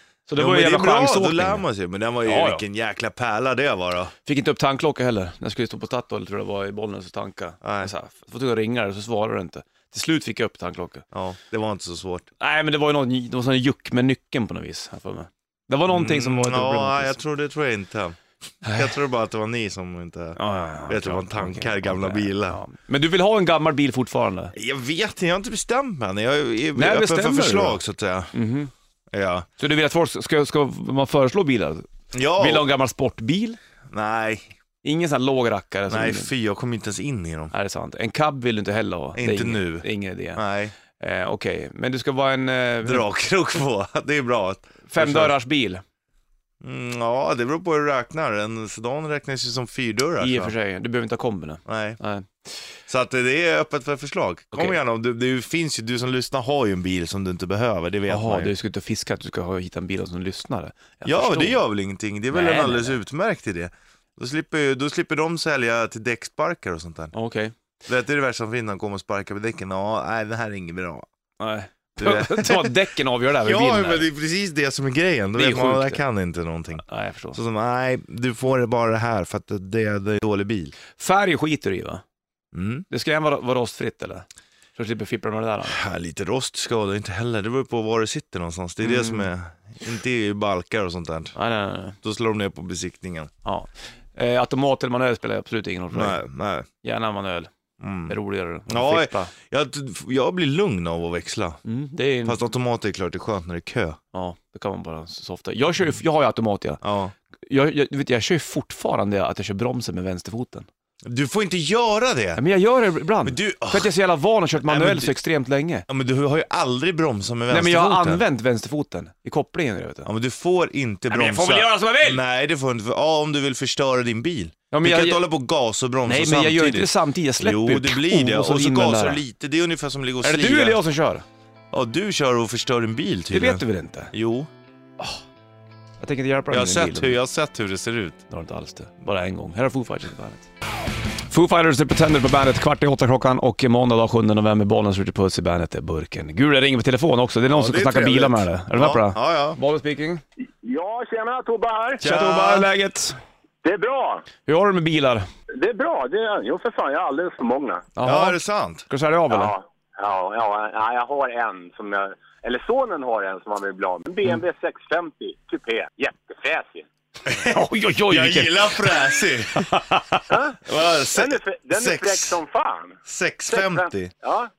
Så det Jo, var ju men en jävla bra, då lär chansåkning. man sig. Men den var ju, Ja, ja. vilken jäkla pärla det var då. Fick inte upp tanklocka heller. När jag skulle stå på Statoil, tror jag det var, i Bollnäs och tanka. Nej. Jag Så här, jag var tvungen att ringa och så svarade du inte. Till slut fick jag upp tanklocka. Ja, det var inte så svårt. Nej, men det var ju någon, det var sån här juck med nyckeln på något vis. Här för mig. Det var någonting som var ett Mm, Ja, problematiskt. jag tror det tror jag inte. Jag tror bara att det var ni som inte... Ja, ja, ja, Vet du, klart. man tankar Okej. gamla bilar. Ja. Men du vill ha en gammal bil fortfarande? Jag vet inte, jag har inte bestämt mig än. Jag är är När öppen bestämmer för du då? förslag så att säga. Mhm. Ja. Så du vill att folk ska, ska man föreslå bilar? Ja, Vill du ha en gammal sportbil? nej, Ingen sån här låg rackare? som- nej fy jag kom inte ens in i dem. Är det sant? En cab vill du inte heller ha? Det är Inte ingen- nu. det är Ingen idé. Nej, Eh, Okej, men du ska vara en eh, dragkrok på. Det är bra. femdörrars bil. Mm, ja, det beror på hur du räknar. En sedan räknas ju som fyrdörrar. I så. och för sig, du behöver inte ha kombi nu. Nej, Nej. så att det är öppet för förslag. Kom Okej. igen om du, det finns ju, du som lyssnar har ju en bil som du inte behöver, det vet Jaha, man ju. du ska ut och fiska att du ska ha- hitta en bil hos en lyssnare. Jag Ja, förstår. det gör väl ingenting. Det är väl Nej, en nej, alldeles utmärkt idé. Då slipper, ju- då slipper de sälja till däcksparkar och sånt där. Okej. Du vet, det är det värsta som finns, de kommer och sparkar på däcken. Ja, nej, det här är inget bra. Nej. Du vet. Ta däcken avgör det här med Ja, bilen. men det är precis det som är grejen. Då Det är vet man, sjukt det här det. kan inte någonting. Nej, jag förstår. Så som, nej, du får bara det här för att det, det är dålig bil. Färg skiter du i va? Mm. Det ska gärna vara, vara rostfritt eller? Så du slipper fippla med det där. då. Ja, lite rost skadar ju inte heller, det beror på var det sitter någonstans. Det är Mm. det som är, inte i balkar och sånt där. Nej, nej, nej, nej. Då slår de ner på besiktningen. Ja. Eh, automat eller manuell spelar absolut ingen roll för dig. Nej, nej. Gärna manuell. Det är Mm. roligare. att Ja, fippla. Jag, jag blir lugn av att växla. Mm, det är Fast automat är klart det är skönt när det är kö. Ja, då kan man bara softa. Jag, kör ju, jag har ju automat ja. Ja. Jag, jag, du vet, jag kör ju fortfarande att jag kör bromsen med vänsterfoten. Du får inte göra Ja, det! men jag gör det ibland. Men du, För att jag är så jävla van och kört men manuellt du- så extremt länge. ja, men du har ju aldrig bromsat med Nej men vänsterfoten. jag har använt vänsterfoten i kopplingen vet du. Ja, men du får inte bromsa. som jag Nej, det får du inte. Ja, om du vill förstöra din bil. Ja, men du kan jag, inte jag, hålla på och gasa och bromsa nej men samtidigt. jag gör inte det samtidigt, jag släpper Jo, ju. det blir det. Och så, in den gasar där. du lite. Det är ungefär som att ligga och Är det slira. du eller jag som kör? Ja, du kör och förstör din bil Det tydligen. vet du väl inte? Jo, Jag tänker inte hjälpa dig jag har, med din sett bil. hur, jag har sett hur det ser ut. Det har du inte alls det. Bara en gång. Här har Foo Fighters på bandet. Foo Fighters The Pretender på bandet, kvart i åtta klockan och måndag dag 7 november, bollen skjuter puss i bandet, det är burken. Gul, det ringer på telefon också, det är någon som det ska är snacka bilar med dig. trevligt. Är du med på det? Ja, ja. ja. Bollen speaking. Ja, tjena Tobbe här. Tja. Tja Tobbe, hur är läget? Det är bra. Hur har du med bilar? Det är bra. Det är, jo, för fan, jag har alldeles för många. Ja, Jaha, är det sant? ska du sälja av eller? Ja, ja, ja, ja, jag har en som jag... Eller sonen har en som han vill bli av med. En Mm. BMW 650 kupé. Jättefräsig. Oj, oj, oj, vilken... gillar fräsig. Vad, se- Den är, fr- den är sex- fräck som fan. 650. Ja,